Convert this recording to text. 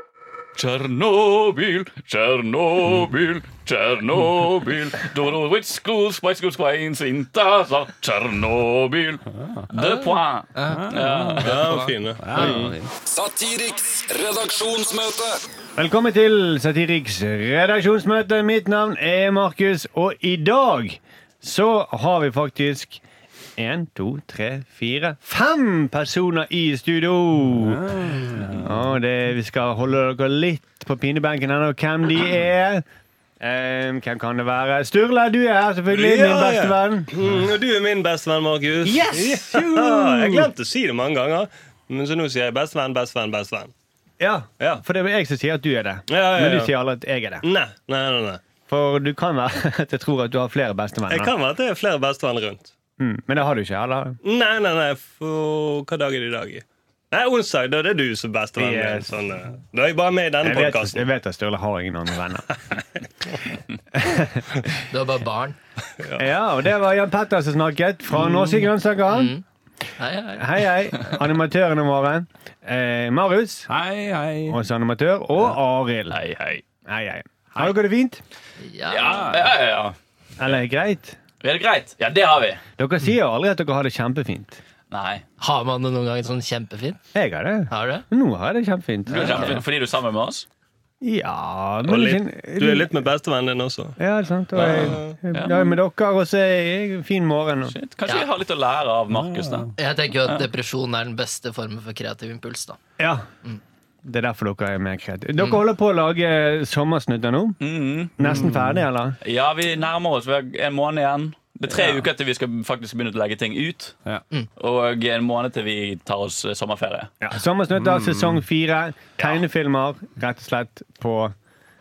Tsjernobyl, Tsjernobyl, Tsjernobyl. Dorowitz, Goose, Spice, Goose, Queens, Intasa, Tsjernobyl. De point. Ja, fine. Satiriks redaksjonsmøte. Velkommen til Satiriks redaksjonsmøte. Mitt navn er Markus, og i dag så har vi faktisk en, to, tre, fire, fem personer i studio. Og det, vi skal holde dere litt på pinebenken her nå, hvem de er. Ehm, hvem kan det være? Sturle, du er her selvfølgelig, Ja, min beste ja. venn. Mm, og du er min bestevenn, Markus. Yes! Ja, jeg glemte å si det mange ganger, men så nå sier jeg bestevenn, bestevenn, bestevenn. Ja, Ja. for det er jeg som sier at du er det. Ja, ja, Men du ja. sier aldri at jeg er det. Nei, nei, nei. nei. For du kan være at jeg tror at du har flere bestevenner. Jeg kan være at det er flere bestevenner rundt. Mm, men det har du ikke, eller? Nei, nei, nei, for hva dag er det i dag? i? Nei, onsdag. Da er det du som er bestevenn. min, Yes. Sånn, eh, da er jeg bare med i denne Jeg vet, jeg podkasten. vet at Sturle har ingen andre venner. Du er bare barn. Mm. Ja, og det var Jan Petter som snakket, fra Norske grønnsaker. Hei, hei. Hei, hei. Animatørene våre. Eh, Marius, Hei, hei. også animatør, og Arild. Hei, hei. Hei, hei. Har dere det fint? Ja. Ja, ja, ja, ja. Eller greit? Er det greit? Ja, det har vi. Dere sier jo aldri at dere har det kjempefint. Nei. Har man det noen gang sånn kjempefint? Jeg har det. Har du det? Nå har jeg det kjempefint. Du er kjempefin fordi du er sammen med oss? Ja, Og men litt, ikke- du er litt med bestevennen din også. Ja, det er sant. Og jeg, jeg er med dere, og så er jeg en fin morgen. og- Shit, Kanskje jeg har litt å lære av Markus, da. Jeg tenker jo at depresjon er den beste formen for kreativ impuls. da Ja. Det er derfor dere er mer kreative. Dere holder på å lage sommersnutter nå. Nesten ferdig, eller? Ja, vi nærmer oss. Vi har en måned igjen. Det er tre uker til vi skal faktisk begynne å legge ting ut. Ja. Og en måned til vi tar oss eh, sommerferie. Ja. Sommersnutter, sesong fire. Tegnefilmer, rett og slett, på